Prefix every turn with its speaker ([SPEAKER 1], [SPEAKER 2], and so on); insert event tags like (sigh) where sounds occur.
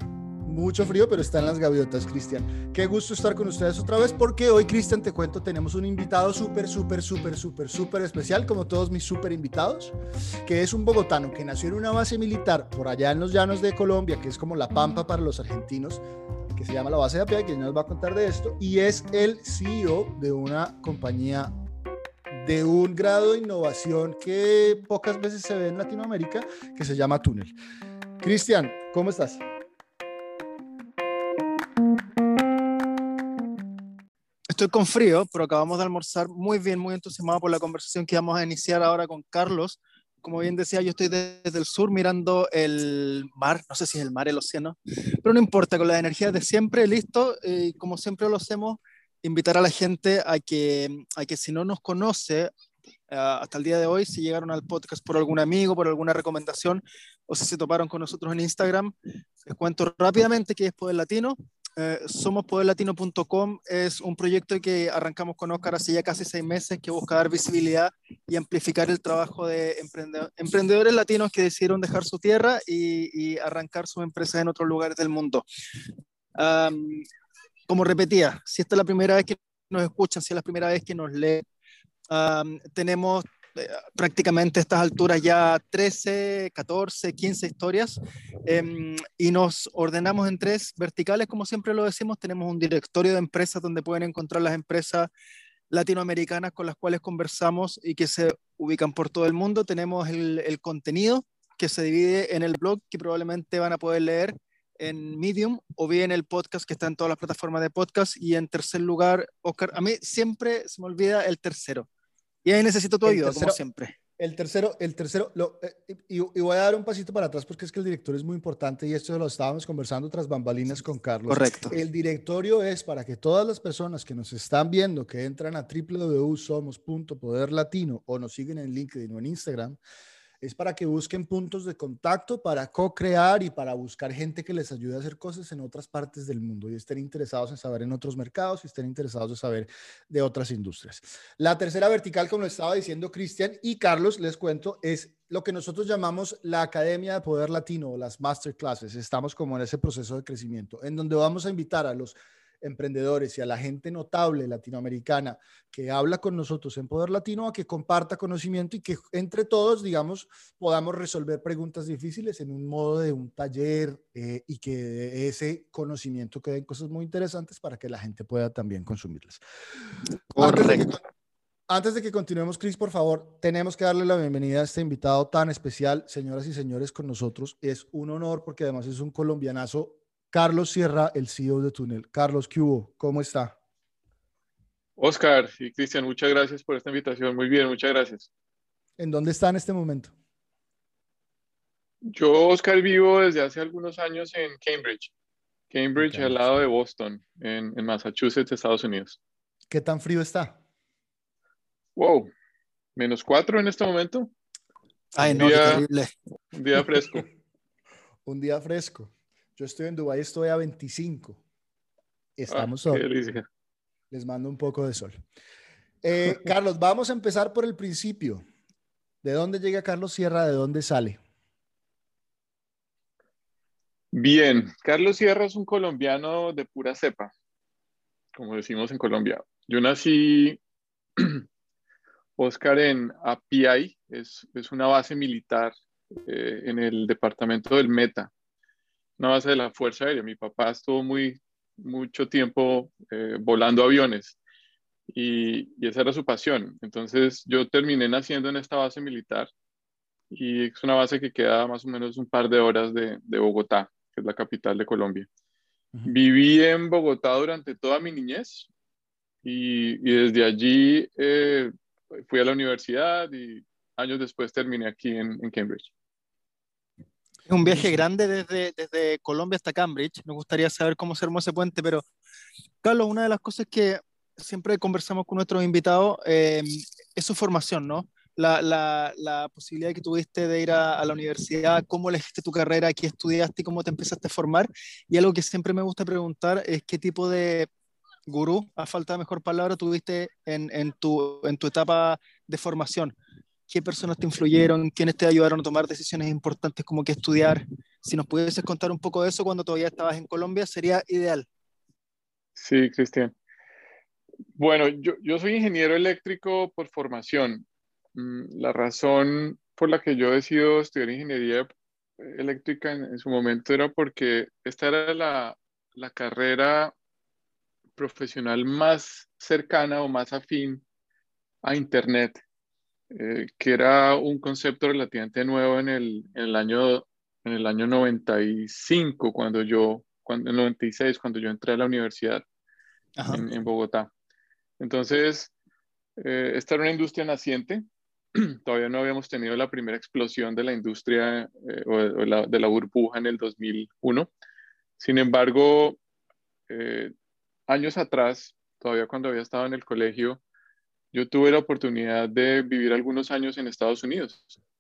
[SPEAKER 1] mucho frío, pero están las gaviotas, Cristian. Qué gusto estar con ustedes otra vez, porque hoy, Cristian, te cuento, tenemos un invitado súper, súper, súper, súper, súper especial, como todos mis súper invitados, que es un bogotano que nació en una base militar por allá en los llanos de Colombia, que es como la pampa para los argentinos, que se llama la base de APIA, que nos va a contar de esto, y es el CEO de una compañía de un grado de innovación que pocas veces se ve en Latinoamérica, que se llama Túnel. Cristian, ¿cómo estás?
[SPEAKER 2] Estoy con frío, pero acabamos de almorzar muy bien, muy entusiasmado por la conversación que vamos a iniciar ahora con Carlos. Como bien decía, yo estoy desde el sur mirando el mar, no sé si es el mar, el océano, pero no importa, con la energía de siempre, listo, y como siempre lo hacemos, invitar a la gente a que, a que si no nos conoce, eh, hasta el día de hoy, si llegaron al podcast por algún amigo, por alguna recomendación, o si se toparon con nosotros en Instagram, les cuento rápidamente que es Poder Latino. Eh, somospoderlatino.com es un proyecto que arrancamos con Oscar hace ya casi seis meses que busca dar visibilidad y amplificar el trabajo de emprendedores latinos que decidieron dejar su tierra y, arrancar sus empresas en otros lugares del mundo. como repetía, si esta es la primera vez que nos escuchan, si es la primera vez que nos leen, tenemos prácticamente a estas alturas ya 13, 14, 15 historias em, y nos ordenamos en tres verticales, como siempre lo decimos, tenemos un directorio de empresas donde pueden encontrar las empresas latinoamericanas con las cuales conversamos y que se ubican por todo el mundo. Tenemos el, el contenido que se divide en el blog que probablemente van a poder leer en Medium o bien el podcast que está en todas las plataformas de podcast y en tercer lugar, Oscar, a mí siempre se me olvida el tercero y ahí necesito tu ayuda, como siempre.
[SPEAKER 1] El tercero, el tercero, lo, eh, y, voy a dar un pasito para atrás porque es que el director es muy importante y esto lo estábamos conversando tras bambalinas con Carlos.
[SPEAKER 2] Correcto.
[SPEAKER 1] El directorio es para que todas las personas que nos están viendo, que entran a www.somos.poderlatino o nos siguen en LinkedIn o en Instagram, es para que busquen puntos de contacto para co-crear y para buscar gente que les ayude a hacer cosas en otras partes del mundo y estén interesados en saber en otros mercados y estén interesados en saber de otras industrias. La tercera vertical, como lo estaba diciendo Cristian y Carlos, les cuento, es lo que nosotros llamamos la Academia de Poder Latino o las Masterclasses. Estamos como en ese proceso de crecimiento, en donde vamos a invitar a los emprendedores y a la gente notable latinoamericana que habla con nosotros en Poder Latino a que comparta conocimiento y que entre todos, digamos, podamos resolver preguntas difíciles en un modo de un taller eh, y que ese conocimiento queden cosas muy interesantes para que la gente pueda también consumirlas. Antes de, que, continuemos, Chris, por favor, tenemos que darle la bienvenida a este invitado tan especial, señoras y señores, con nosotros. Es un honor porque además es un colombianazo Carlos Sierra, el CEO de Túnel. Carlos, ¿qué hubo? ¿Cómo está?
[SPEAKER 3] Oscar y Cristian, muchas gracias por esta invitación. Muy bien, muchas gracias.
[SPEAKER 1] ¿En dónde está en este momento?
[SPEAKER 3] Yo, Oscar, vivo desde hace algunos años en Cambridge. Cambridge, al lado de Boston, en, Massachusetts, Estados Unidos.
[SPEAKER 1] ¿Qué tan frío está?
[SPEAKER 3] Wow, menos cuatro en este momento.
[SPEAKER 2] Ay, no, terrible.
[SPEAKER 3] Un día fresco. (laughs)
[SPEAKER 1] un día fresco. Yo estoy en Dubái, estoy a 25. Estamos
[SPEAKER 3] ah,
[SPEAKER 1] Les mando un poco de sol. Eh, (laughs) Carlos, vamos a empezar por el principio. ¿De dónde llega Carlos Sierra? ¿De dónde sale?
[SPEAKER 3] Bien, Carlos Sierra es un colombiano de pura cepa, como decimos en Colombia. Yo nací, (clears throat) Oscar, en API, es, es una base militar eh, en el departamento del Meta, una base de la Fuerza Aérea. Mi papá estuvo muy, mucho tiempo eh, volando aviones y, esa era su pasión. Entonces yo terminé naciendo en esta base militar y es una base que queda más o menos un par de horas de, Bogotá, que es la capital de Colombia. Viví en Bogotá durante toda mi niñez y, desde allí eh, fui a la universidad y años después terminé aquí en Cambridge.
[SPEAKER 2] Es un viaje grande desde, desde Colombia hasta Cambridge. Me gustaría saber cómo se armó ese puente, pero Carlos, una de las cosas que siempre conversamos con nuestros invitados eh, es su formación, ¿no? La, la, la, posibilidad que tuviste de ir a, la universidad, cómo elegiste tu carrera, qué estudiaste y cómo te empezaste a formar. Y algo que siempre me gusta preguntar es qué tipo de gurú, a falta de mejor palabra, tuviste en, en, tu, en tu etapa de formación. ¿Qué personas te influyeron? ¿Quiénes te ayudaron a tomar decisiones importantes como qué estudiar? Si nos pudieses contar un poco de eso cuando todavía estabas en Colombia, sería ideal.
[SPEAKER 3] Sí, Cristian. Bueno, yo, yo soy ingeniero eléctrico por formación. Mm, la razón por la que yo decido estudiar ingeniería eléctrica en, su momento era porque esta era la, la, carrera profesional más cercana o más afín a Internet, eh, que era un concepto relativamente nuevo en el, en el, año, en el año 95, cuando yo, cuando, en el 96, cuando yo entré a la universidad en, en, Bogotá. Entonces, eh, esta era una industria naciente. (clears throat) Todavía no habíamos tenido la primera explosión de la industria eh, o, de la burbuja en el 2001. Sin embargo, eh, años atrás, todavía cuando había estado en el colegio, yo tuve la oportunidad de vivir algunos años en Estados Unidos.